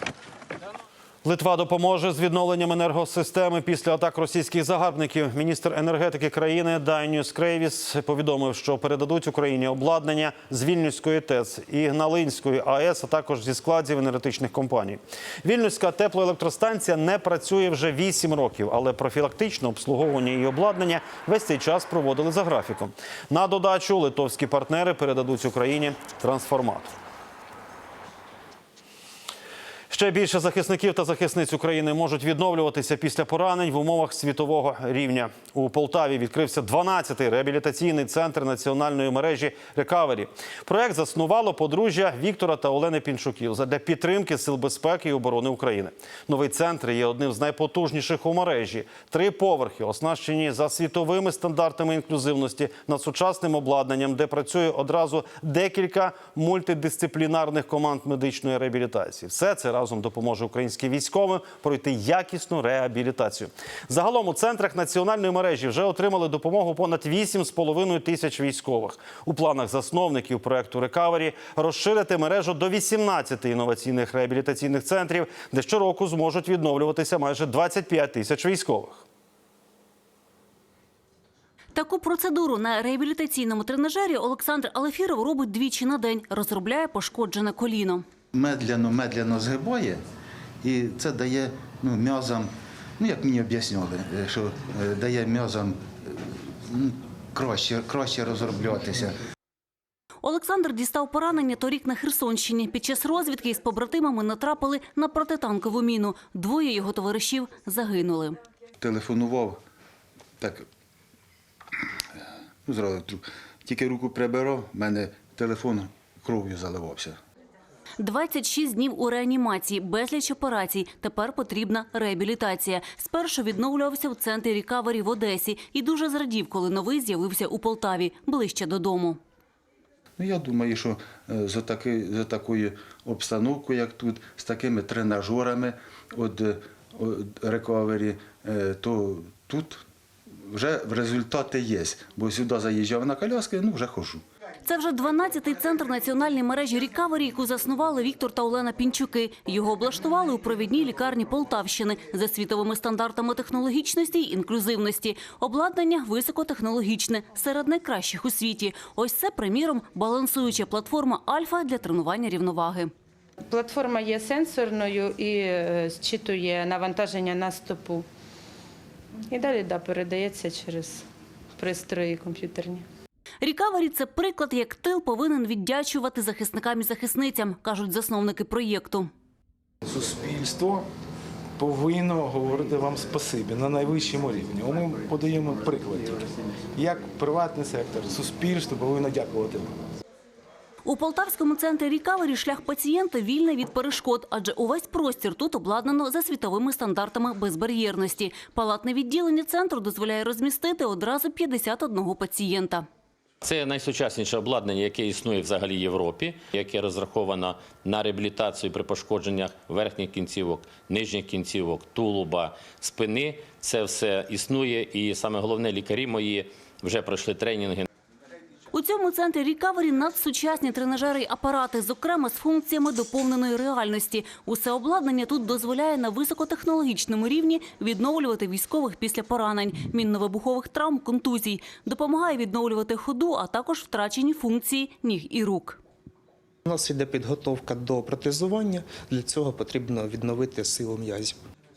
Литва допоможе з відновленням енергосистеми після атак російських загарбників. Міністр енергетики країни Дайнюс Крейвіс повідомив, що передадуть Україні обладнання з Вільнюської ТЕЦ і Гналинської АЕС, а також зі складів енергетичних компаній. Вільнюська теплоелектростанція не працює вже 8 років, але профілактичне обслуговування і обладнання весь цей час проводили за графіком. На додачу литовські партнери передадуть Україні трансформатор. Ще більше захисників та захисниць України можуть відновлюватися після поранень в умовах світового рівня. У Полтаві відкрився 12-й реабілітаційний центр національної мережі Рекавері. Проект заснувало подружжя Віктора та Олени Пінчуків задля підтримки сил безпеки і оборони України. Новий центр є одним з найпотужніших у мережі. Три поверхи оснащені за світовими стандартами інклюзивності над сучасним обладнанням, де працює одразу декілька мультидисциплінарних команд медичної реабілітації. Все це разом допоможе українським військовим пройти якісну реабілітацію. Загалом у центрах національної мережі вже отримали допомогу понад 8,5 тисяч військових. У планах засновників проекту Рекавері розширити мережу до 18 інноваційних реабілітаційних центрів, де щороку зможуть відновлюватися майже 25 тисяч військових. Таку процедуру на реабілітаційному тренажері Олександр Алефіров робить двічі на день. Розробляє пошкоджене коліно. Медленно згибає, і це дає ну, м'язам, ну як мені об'яснювали, е, що е, дає м'язам е, ну, краще, краще розроблятися. Олександр дістав поранення торік на Херсонщині. Під час розвідки із побратимами натрапили на протитанкову міну. Двоє його товаришів загинули. Телефонував, так ну, зразу тільки руку прибирав, в мене телефон кров'ю заливався. 26 днів у реанімації, безліч операцій. Тепер потрібна реабілітація. Спершу відновлювався в центрі рікавері в Одесі і дуже зрадів, коли новий з'явився у Полтаві, ближче додому. Ну, я думаю, що е, за, таки, за такою обстановкою, як тут, з такими тренажерами от, е, рекавері, е, то тут вже результати є. Бо сюди заїжджав на коляски, ну вже хожу. Це вже 12-й центр національної мережі Рікавері, яку заснували Віктор та Олена Пінчуки. Його облаштували у провідній лікарні Полтавщини за світовими стандартами технологічності й інклюзивності. Обладнання високотехнологічне, серед найкращих у світі. Ось це, приміром, балансуюча платформа Альфа для тренування рівноваги. Платформа є сенсорною і е, зчитує навантаження на стопу. І далі да, передається через пристрої комп'ютерні. Рікавері – це приклад, як тил повинен віддячувати захисникам і захисницям, кажуть засновники проєкту. Суспільство повинно говорити вам спасибі на найвищому рівні. Ми подаємо приклад. Як приватний сектор, суспільство повинно дякувати вам. У Полтавському центрі Рікавері шлях пацієнта вільний від перешкод, адже увесь простір тут обладнано за світовими стандартами безбар'єрності. Палатне відділення центру дозволяє розмістити одразу 51 пацієнта. Це найсучасніше обладнання, яке існує взагалі в Європі, яке розраховано на реабілітацію при пошкодженнях верхніх кінцівок, нижніх кінцівок, тулуба, спини. Це все існує, і саме головне, лікарі мої вже пройшли тренінги. У цьому центрі Рікавері надсучасні тренажери й апарати, зокрема з функціями доповненої реальності. Усе обладнання тут дозволяє на високотехнологічному рівні відновлювати військових після поранень, мінно-вибухових травм, контузій. Допомагає відновлювати ходу, а також втрачені функції ніг і рук. У нас йде підготовка до протезування. Для цього потрібно відновити силу м'язів.